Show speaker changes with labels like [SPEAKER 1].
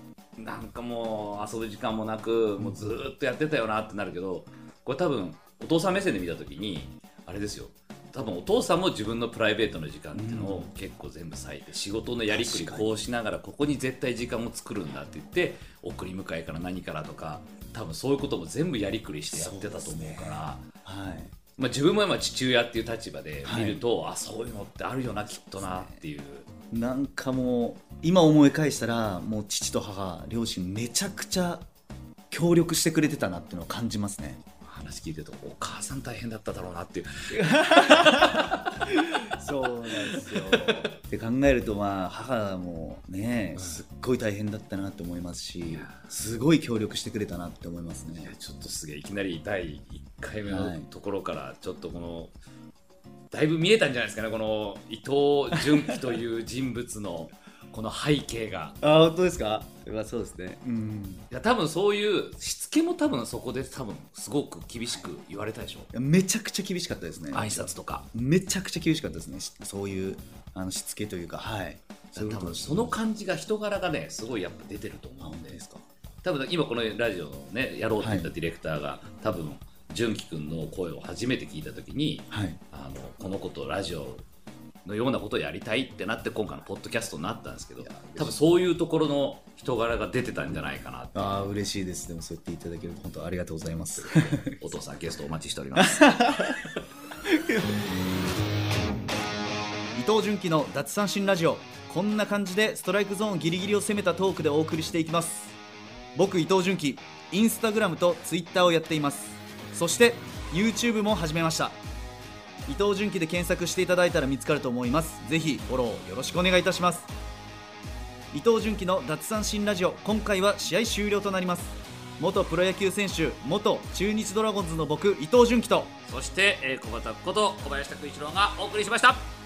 [SPEAKER 1] なんかもう遊ぶ時間もなくもうずーっとやってたよなってなるけどこれ多分お父さん目線で見た時にあれですよ多分お父さんも自分のプライベートの時間っていうのを結構全部割いて仕事のやりく
[SPEAKER 2] 確
[SPEAKER 1] り
[SPEAKER 2] かに
[SPEAKER 1] こうしながらここに絶対時間を作るんだって言って送り迎えから何からとか多分そういうことも全部やりくりしてやってたと思うから。
[SPEAKER 2] はい
[SPEAKER 1] まあ、自分も今父親っていう立場で見ると、あそういうのってあるよなきっとなっていう
[SPEAKER 2] なんかもう今思い返したらもう父と母両親めちゃくちゃ協力してくれてたなっていうのを感じますね
[SPEAKER 1] あ話聞いてるとお母さん大変だっただろうなっていう
[SPEAKER 2] そうなん ですよ。って考えるとまあ母もねすっごい大変だったなって思いますしすごい協力してくれたなって思います
[SPEAKER 1] いや
[SPEAKER 2] ね。
[SPEAKER 1] ちょっとすげえいきなり第1回目
[SPEAKER 2] は
[SPEAKER 1] の
[SPEAKER 2] い
[SPEAKER 1] ところからちょっとこのだいぶ見えたんじゃないですかねこの伊藤純喜という人物のこの背景が
[SPEAKER 2] あ本当ですかまあそうですね。うん
[SPEAKER 1] いや多分そういうしつけも多分そこで多分すごく厳しく言われたでしょ
[SPEAKER 2] めちゃくちゃ厳しかったですね。
[SPEAKER 1] 挨拶とか
[SPEAKER 2] めちゃくちゃ厳しかったですね。しそういうあのしつけというかはい。
[SPEAKER 1] 多
[SPEAKER 2] いうこと
[SPEAKER 1] 分その感じが人柄がねすごいやっぱ出てると
[SPEAKER 2] あ
[SPEAKER 1] 思う
[SPEAKER 2] 本
[SPEAKER 1] ん
[SPEAKER 2] 当
[SPEAKER 1] で
[SPEAKER 2] ですか。
[SPEAKER 1] 多分今このラジオのねやろうって言ったディレクターが、多分純喜君の声を初めて聞いた時に
[SPEAKER 2] はい。
[SPEAKER 1] あのこの子とラジオのようなことをやりたいってなって今回のポッドキャストになったんですけど
[SPEAKER 2] いや
[SPEAKER 1] 多分そういうところの人柄が出てたんじゃないかなって
[SPEAKER 2] ああ嬉しいです。でもそう言っていただけると本当ありがとうございます。
[SPEAKER 1] お父さんゲストお待ちしておりま す
[SPEAKER 2] 伊藤純喜の脱三振ラジオこんな感じでストライクゾーンギリギリを攻めたトークでお送りしていきます僕伊藤純喜インスタグラムとツイッターをやっていますそして YouTube も始めました伊藤純喜で検索していただいたら見つかると思いますぜひフォローよろしくお願いいたします伊藤純喜の脱三振ラジオ今回は試合終了となります元プロ野球選手元中日ドラゴンズの僕伊藤純喜と
[SPEAKER 1] そして、えー小畑こと小林拓一郎がお送りしました